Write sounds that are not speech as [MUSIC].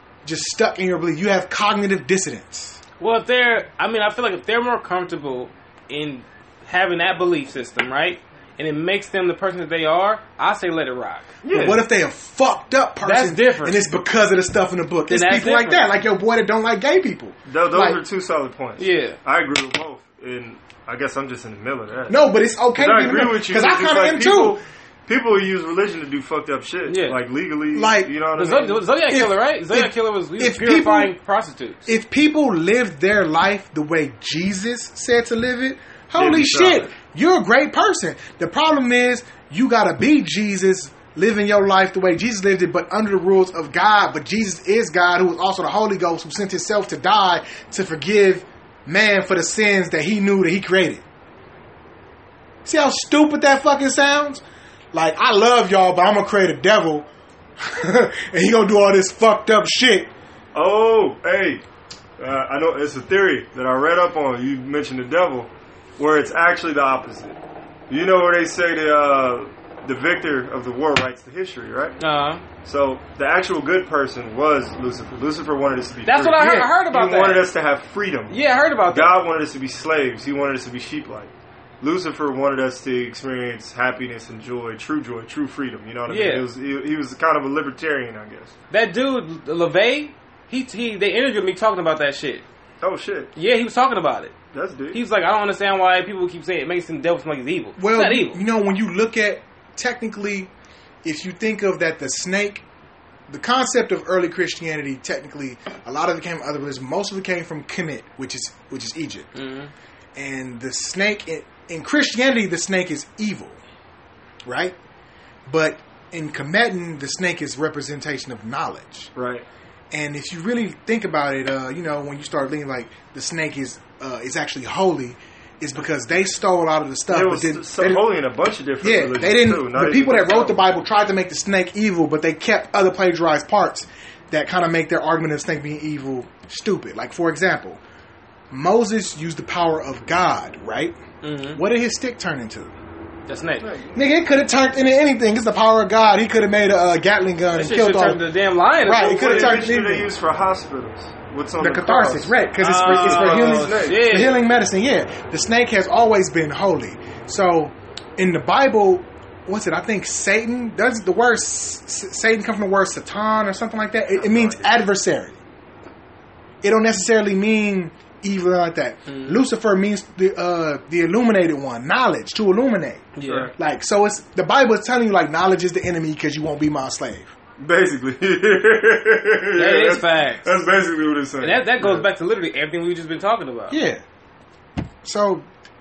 just stuck in your belief you have cognitive dissonance Well, if they're, I mean, I feel like if they're more comfortable in having that belief system, right, and it makes them the person that they are, I say let it rock. But what if they a fucked up person? That's different. And it's because of the stuff in the book. Then It's that's people like different. that, like your boy that don't like gay people. Tho- those Like- are two solid points. Yeah. I agree with both, and I guess I'm just in the middle of that. No, but it's okay And to I be agree with you because I it's kind of like am people, too. People use religion to do fucked up shit, Yeah. like legally, Like- you know what The I mean. Zod- Zodiac If- killer, right? Zodiac if- killer was, he was if purifying people- prostitutes. If people lived their life the way Jesus said to live it, be holy shit, solid. you're a great person. The problem is you gotta be Jesus. Living your life the way Jesus lived it, but under the rules of God. But Jesus is God, who is also the Holy Ghost, who sent Himself to die to forgive man for the sins that He knew that He created. See how stupid that fucking sounds? Like, I love y'all, but I'm gonna create a devil [LAUGHS] and he gonna do all this fucked up shit. Oh, hey, uh, I know it's a theory that I read up on. You mentioned the devil, where it's actually the opposite. You know where they say the uh, the victor of the war writes the history, right? Uh, So the actual good person was Lucifer. Lucifer wanted us to be. That's free. what I heard- I heard about He that. wanted us to have freedom. yeah, I heard about that. God wanted us to be slaves. He wanted us to be sheep-like. Lucifer wanted us to experience happiness and joy, true joy, true freedom. You know what I mean? Yeah. He was, he, he was kind of a libertarian, I guess. That dude, LeVay, he, he, they interviewed me talking about that shit. Oh shit, Yeah, he was talking about it. that's deep. He was like, I don't understand why people keep saying it makes him devil seem like he's evil. Well, Well, he's not you, evil. you know, when you look at technically, if you think of that, the snake, the concept of early Christianity, technically, a lot of it came from other religions. Most of it came from Kemet, which is which is Egypt, Mm-hmm. Mhm. and the snake in, in Christianity, the snake is evil, right? But in Kemetan, the snake is representation of knowledge. right. And if you really think about it, uh, you know, when you start thinking like the snake is uh, is actually holy, is because they stole a lot of the stuff, There but was didn't. so they didn't- holy in a bunch of different yeah, religions, they didn't. too, not the people even that wrote the Islam. Bible tried to make the snake evil, but they kept other plagiarized parts that kind of make their argument of snake being evil stupid. Like for example, Moses used the power of God, right? Mhm. What did his stick turn into? The snake. Nigga, it could have turned into anything. It's the power of God. He could have made a, uh Gatling gun That and shit should killed all turn the damn lion. Right, into it a could What wood. have turned image do they evil. use for hospitals? What's on the the, catharsis, cross? right? Because it's, for it's for Oh, healing, shit. for healing medicine. Yeah, the snake has always been holy. So in the Bible, what's it? I think Satan does the word s- s- Satan come from the word Satan or something like that. It, it means adversary. It don't necessarily mean evil like that. Lucifer means the uh, the illuminated one, knowledge to illuminate. Yeah. Like so, it's the Bible is telling you like knowledge is the enemy because you won't be my slave. [LAUGHS] Basically, that is facts. That's basically what it's saying. And that, that goes back to literally everything we've just been talking about. Yeah. So